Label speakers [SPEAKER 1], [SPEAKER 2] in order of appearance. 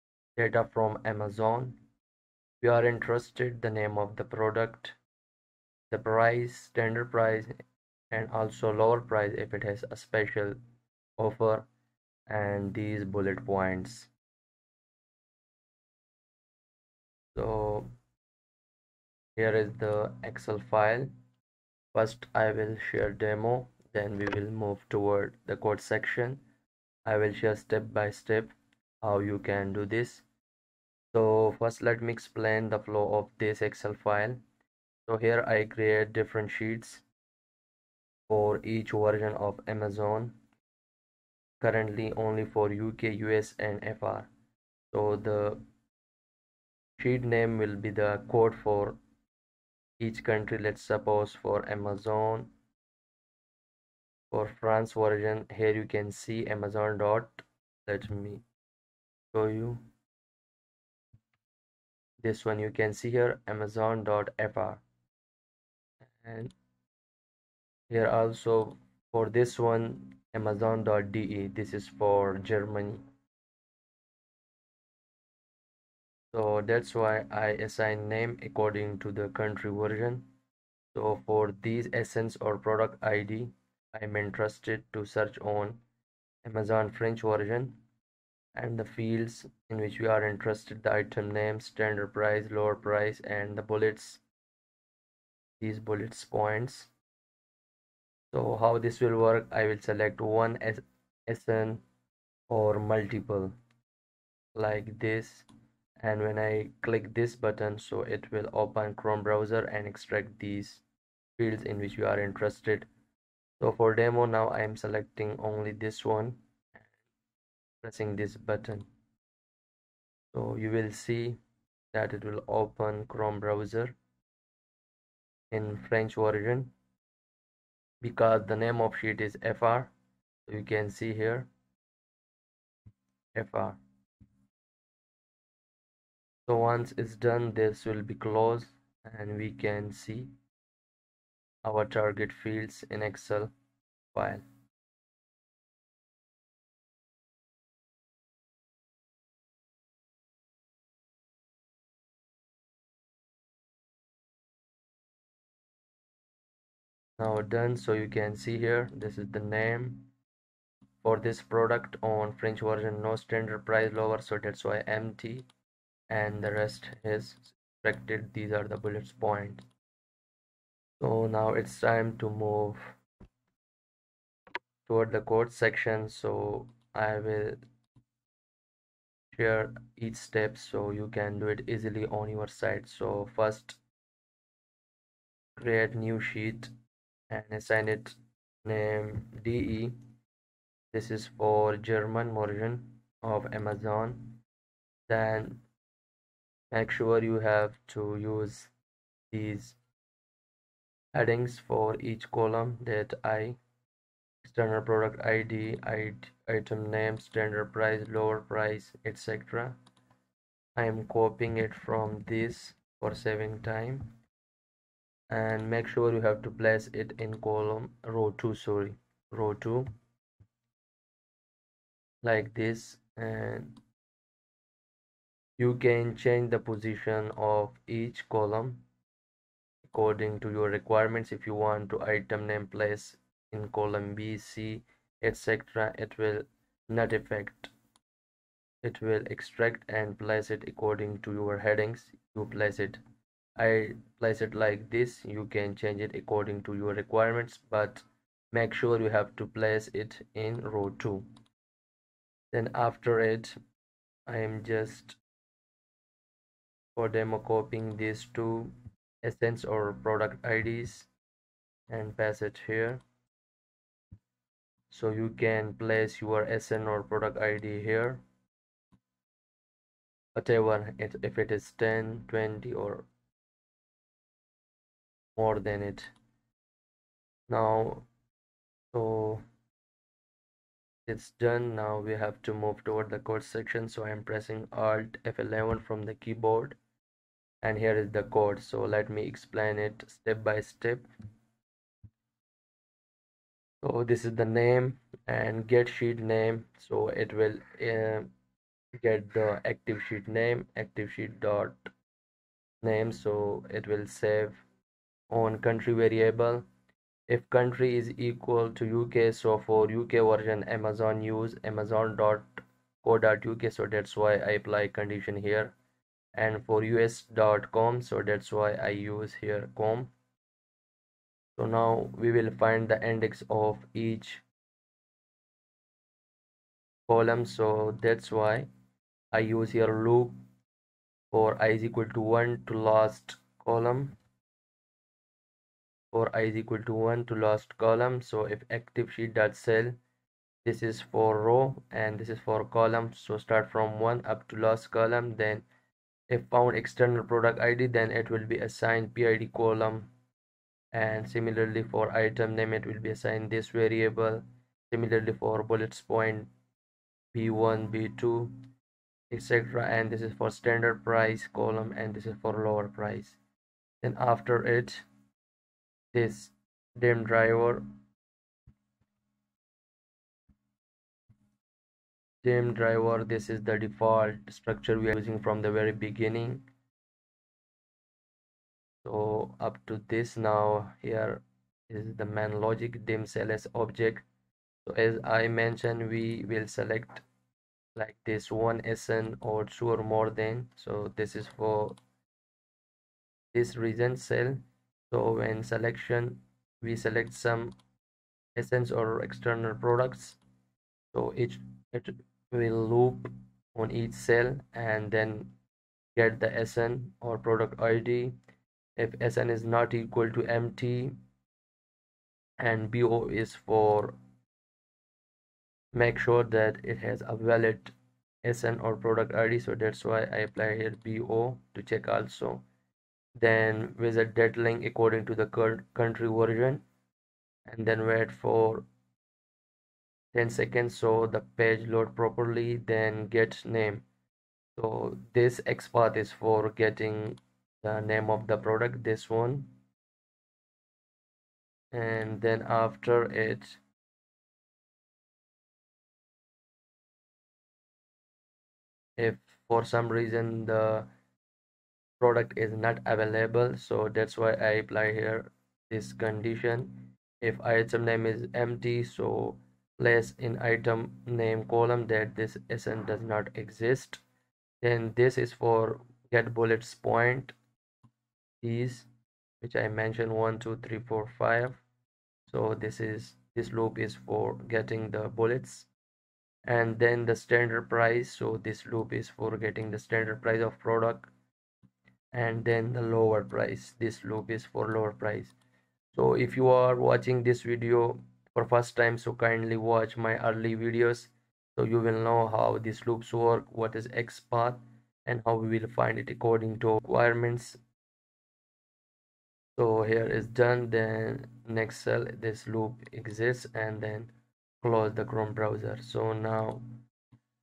[SPEAKER 1] data from Amazon. We are interested the name of the product, the price, standard price and also lower price if it has a special offer and these bullet points. So here is the Excel file. First I will share demo then we will move toward the code section. I will share step by step how you can do this. So first let me explain the flow of this excel file. So here I create different sheets for each version of Amazon currently only for UK US and FR so the sheet name will be the code for each country. Let's suppose for Amazon for France version here you can see Amazon dot let me show you. This one you can see here amazon.fr and here also for this one Amazon dot de this is for Germany. So that's why I assign name according to the country version. So for these ASINs or product ID I'm interested to search on Amazon French version and the fields in which we are interested the item name standard price lower price and the bullets these bullets points. So how this will work i will select one sn or multiple like this. And when i click this button so it will open chrome browser and extract these fields in which you are interested so for demo now i am selecting only this one pressing this button. So you will see that it will open chrome browser in french version because the name of sheet is fr so you can see here fr so once it's done this will be closed and we can see our target fields in excel file. Now done so you can see here this is the name for this product on french version no standard price lower so that's why empty and the rest is selected. These are the bullets points so now it's time to move toward the code section. So i will share each step so you can do it easily on your site so first create new sheet and assign it name DE this is for German version of Amazon. Then make sure you have to use these headings for each column that I standard product ID, item name, standard price, lower price, etc. I am copying it from this for saving time. And make sure you have to place it in column row 2 sorry row 2 like this and you can change the position of each column according to your requirements. If you want to item name place in column b c etc it will not affect. It will extract and place it according to your headings. You place it I place it like this. You can change it according to your requirements but make sure you have to place it in row 2 then after it I am just for demo copying these two ASINs or product IDs and pass it here. So you can place your SN or product ID here. Whatever it, if it is 10 20 or more than it. Now so it's done. Now we have to move toward the code section. So i'm pressing alt f11 from the keyboard and here is the code. So let me explain it step by step. So this is the name and get sheet name. So it will uh, get the active sheet name active sheet dot name. So it will save on country variable. If country is equal to uk so for uk version amazon use amazon.co.uk so that's why i apply condition here and for us.com so that's why i use here com. So now we will find the index of each column. So that's why i use here loop for i is equal to 1 to last column. For i is equal to 1 to last column. So if active sheet dot cell this is for row and this is for column. So start from 1 up to last column then if found external product id then it will be assigned pid column. And similarly for item name it will be assigned this variable. Similarly for bullets point b1 b2 etc and this is for standard price column and this is for lower price. Then after it this dim driver driver this is the default structure we are using from the very beginning. So up to this now here is the main logic dim cell as object. So as i mentioned we will select like this one sn or two or more than. So this is for this region cell. So when selection we select some ASINs or external products. So it will loop on each cell and then get the sn or product id if sn is not equal to empty and bo is for make sure that it has a valid sn or product id so that's why i apply here bo to check also. Then visit that link according to the country version and then wait for 10 seconds so the page load properly then get name. So this xpath is for getting the name of the product this one. And then after it if for some reason the product is not available so that's why i apply here this condition. If item name is empty so place in item name column that this sn does not exist then this is for get bullets point. These which i mentioned one two three four five. So this is this loop is for getting the bullets. And then the standard price. So this loop is for getting the standard price of product. And then the lower price. This loop is for lower price. So if you are watching this video for first time so kindly watch my early videos. So you will know how these loops work what is xpath and how we will find it according to requirements. So here is done then next cell this loop exists and then close the chrome browser. So now